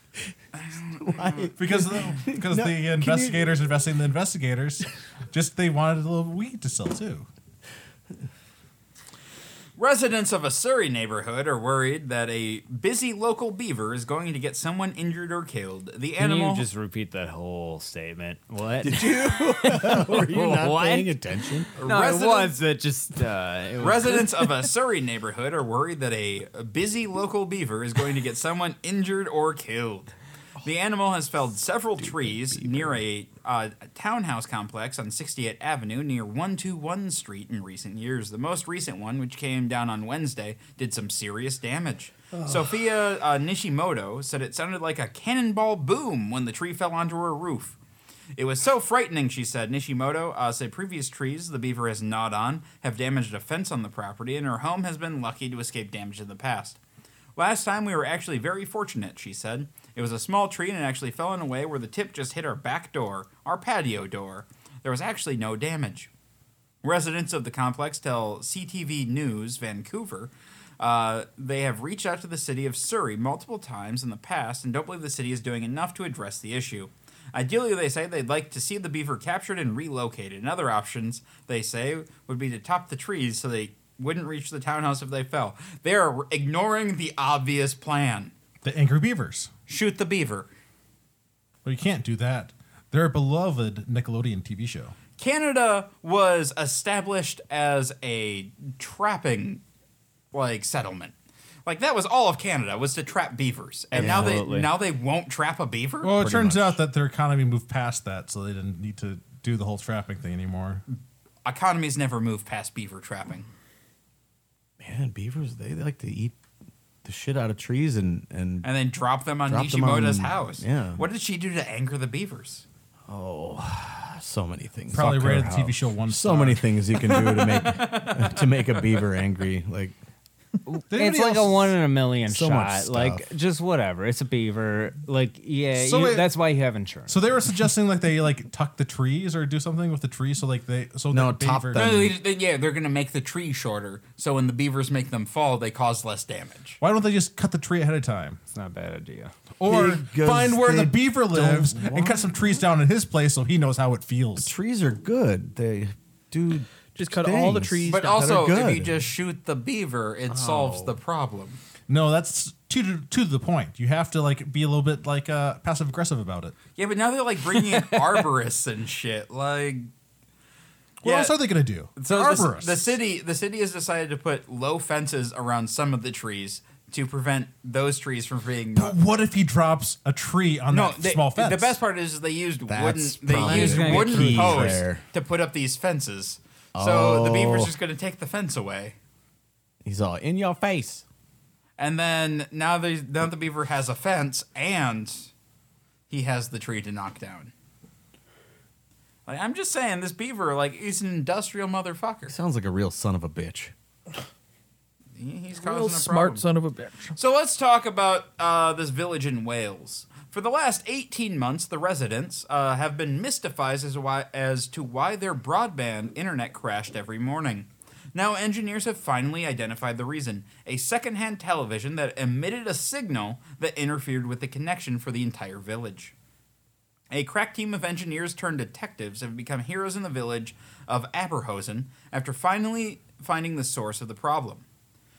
Why? because because No, can the you- investigators investigating the investigators just they wanted a little weed to sell too. Residents of a Surrey neighborhood are worried that a busy local beaver is going to get someone injured or killed. The Can animal. you just repeat that whole statement? What? Were you not What? paying attention? no, residents, it was. It just uh, it was- residents of a Surrey neighborhood are worried that a busy local beaver is going to get someone injured or killed. Oh, The animal has felled several trees near a, uh, a townhouse complex on 68th Avenue near 121 Street in recent years. The most recent one, which came down on Wednesday, did some serious damage. Sophia uh, Nishimoto said it sounded like a cannonball boom when the tree fell onto her roof. It was so frightening, she said. Nishimoto uh, said previous trees the beaver has gnawed on have damaged a fence on the property, and her home has been lucky to escape damage in the past. Last time we were actually very fortunate, she said. It was a small tree and it actually fell in a way where the tip just hit our back door, our patio door. There was actually no damage. Residents of the complex tell CTV News Vancouver uh, they have reached out to the city of Surrey multiple times in the past and don't believe the city is doing enough to address the issue. Ideally, they say they'd like to see the beaver captured and relocated. And other options, they say, would be to top the trees so they wouldn't reach the townhouse if they fell. They are ignoring the obvious plan The angry beavers. shoot the beaver. Well, you can't do that. They're a beloved Nickelodeon TV show. Canada was established as a trapping like settlement. Like that was all of Canada was to trap beavers. And Absolutely. now they now they won't trap a beaver? Well, it Pretty turns much. out that their economy moved past that, so they didn't need to do the whole trapping thing anymore. Economies never move past beaver trapping. Man, beavers, they, like to eat the shit out of trees and, and And then drop them on Drop them Nishimoto's on- house. yeah. What did she do to anger the beavers? so many things. Probably Fuck her rated the TV house. show one So star. many things you can do to make to make a beaver angry. Like Did It's anybody like a else- one in a million So much shot. stuff. Like just whatever. It's a beaver. Like yeah, So you- it- that's why you have insurance. So they were suggesting like they like tuck the trees or do something with the trees, so like they so No, the top beaver- them. No, they- they- yeah, they're gonna make the tree shorter, so when the beavers make them fall, they cause less damage. Why don't they just cut the tree ahead of time, it's not a bad idea. or Because find where the they beaver lives and want- cut some trees down in his place so he knows how it feels? trees are good. They do Just cut all the things. trees But That are also, if you good. Oh. just shoot the beaver, it solves the problem. No, that's too to the point. You have to like be a little bit like uh, passive aggressive about it. Yeah, but now they're like bringing in arborists and shit. Like, What Yeah. else are they gonna do? so the, Arborists. the city, the city has decided to put low fences around some of the trees to prevent those trees from being. But what if he drops a tree on no, that they- small fence? the best part is they used That's wooden. They probably used gonna get wooden key posts there. to put up these fences. So the Oh. beaver's just going to take the fence away, He's all in your face. and then now they now the beaver has a fence and he has the tree to knock down. Like I'm just saying, this beaver like he's an industrial motherfucker. Sounds like a real son of a bitch. he- he's causing Real a smart problem. son of a bitch. So let's talk about uh, this village in Wales. For the last 18 months, the residents uh, have been mystified as, why, as to why their broadband internet crashed every morning. Now, engineers have finally identified the reason a secondhand television that emitted a signal that interfered with the connection for the entire village. A crack team of engineers turned detectives have become heroes in the village of Aberhosen after finally finding the source of the problem.